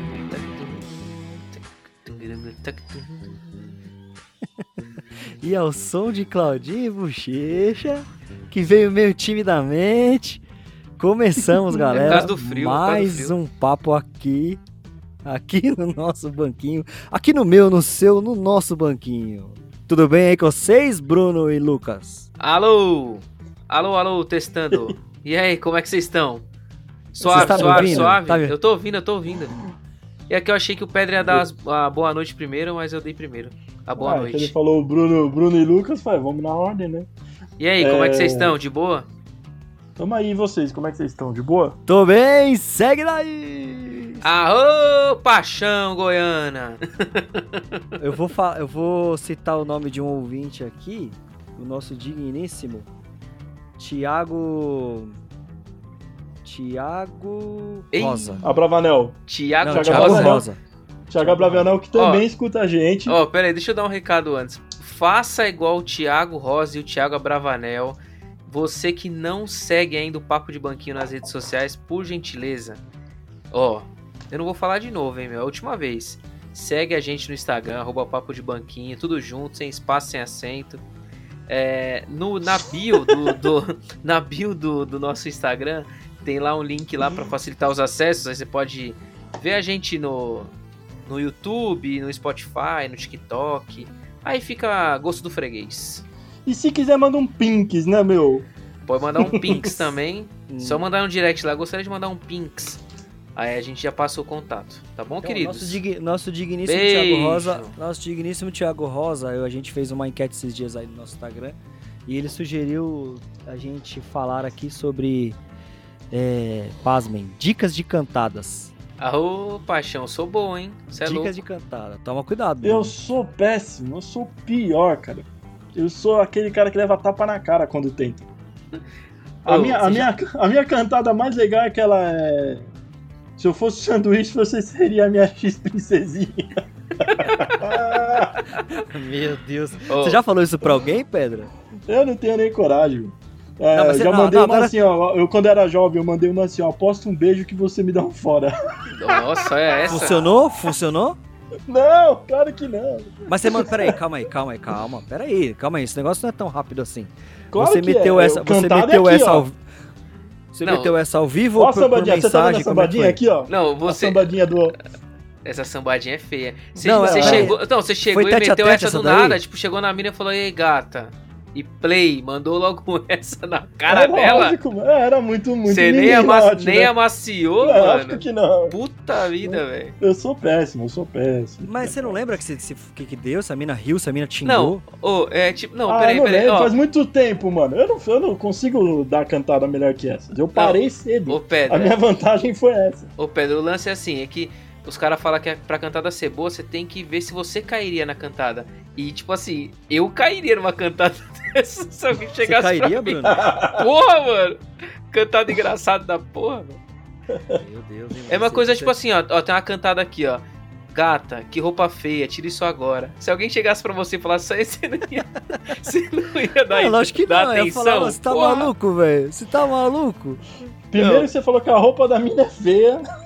E ao som de Claudinho e Bochecha, que veio meio timidamente. Começamos, galera. É frio, é mais frio. um papo aqui. Aqui no nosso banquinho. Aqui no meu, no seu, no nosso banquinho. Tudo bem aí com vocês, Bruno e Lucas? Alô! Alô, alô, testando. E aí, como é que vocês estão? Suave, tá suave, ouvindo? suave. Tá me- Eu tô ouvindo, eu tô ouvindo. E aqui eu achei que o Pedro ia dar as- a boa noite primeiro, mas eu dei primeiro. A boa Ah, Ele noite. falou Bruno, Bruno e Lucas, falei, vamos na ordem, né? E aí, como é que vocês É. estão? De boa? Tamo aí, e vocês, como é que vocês estão? De boa? Tô bem, segue daí! Arô, paixão goiana! Eu vou, eu vou citar o nome de um ouvinte aqui, o nosso digníssimo Tiago. Tiago. Rosa. A Bravanel. Tiago Não, Thiago Rosa. Rosa. Thiago Bravanel, que também escuta a gente. Ó, pera aí, deixa eu dar um recado antes. Faça igual o Thiago Rosa e o Thiago Abravanel. Você que não segue ainda o Papo de Banquinho nas redes sociais, por gentileza. Ó, eu não vou falar de novo, hein, meu? É a última vez. Segue a gente no Instagram, arroba Papo de Banquinho, tudo junto, sem espaço, sem acento. É, no, na bio, do, do- na bio do, do nosso Instagram, tem lá um link lá para facilitar os acessos. Aí você pode ver a gente no, no YouTube, no Spotify, no TikTok. Aí fica gosto do freguês. E se quiser, manda um pinks, né, meu? Pode mandar um Pinks também. Só mandar um direct lá. Gostaria de mandar um Pinks. Aí a gente já passa o contato. Tá bom, Então, queridos? Nosso, dig- nosso digníssimo Beijo. Thiago Rosa. Nosso digníssimo Thiago Rosa, eu- a gente fez uma enquete esses dias aí no nosso Instagram. E ele sugeriu a gente falar aqui sobre. É, pasmem, dicas de cantadas. Arô, paixão, sou bom, hein? Cê é dicas louco. de cantada. Toma cuidado. Eu Bruno. sou péssimo, eu sou pior, cara. Eu sou aquele cara que leva tapa na cara quando tenta. A, Ô, minha, a, você minha, a minha cantada mais legal é aquela é. Se eu fosse sanduíche, você seria a minha X-princesinha. Meu Deus. Ô, Você já falou isso pra alguém, Pedro? Eu não tenho nem coragem. É, Não, eu já não, mandei não, uma agora- assim, ó. Eu, quando era jovem, eu mandei uma assim, ó. Aposta um beijo que você me dá um fora. Nossa, é essa. Funcionou? Funcionou? Não, claro que não. Mas você manda. Peraí, calma aí, calma aí, calma. Peraí, calma aí. Esse negócio não é tão rápido assim. Claro você que meteu é. essa. O Você é meteu aqui, essa ó. ao. Você Não. meteu essa ao vivo Ó ou a por, por sambadinha, você tá vendo mensagem? a Como é sambadinha aqui, ó? Não, A você. sambadinha do. Essa sambadinha é feia. Você, Não, você é- chegou. Não, você chegou Foi e a meteu tete essa essa do daí? nada. Tipo, chegou na mina e falou: Ei, gata. E play, mandou logo essa na cara é dela. lógico, mano. É, era muito, muito Você nem, ama nem né? amaciou, Lógico mano. que não. Puta vida, velho. Eu sou péssimo, eu sou péssimo. Mas você não lembra que, se, se- que, que deu? Se a mina riu, se a mina Não, xingou? ô, é tipo. Não, ah, peraí, não peraí. lembro, Ó, faz muito tempo, mano. Eu não, eu não consigo dar cantada melhor que essa. Eu parei cedo. ô, Pedro. A minha vantagem foi essa. Ô, Pedro, o lance é assim: é que os caras falam que é pra cantada ser boa, você tem que ver se você cairia na cantada. E, tipo assim, eu cairia numa cantada se alguém Você chegasse cairia, pra mim. Bruno? Porra, mano! Cantada engraçada da porra, velho. Meu Deus, hein, É uma você- coisa você- tipo assim, ó, ó, tem uma cantada aqui, ó. Gata, que roupa feia, tira isso agora. Se alguém chegasse pra você e falasse isso aí, você não ia, você não ia dar, É, lógico que dar não. Eu ia atenção. falar, você tá Porra, maluco, velho? Você tá maluco? Primeiro Não. você falou que a roupa da mina é feia.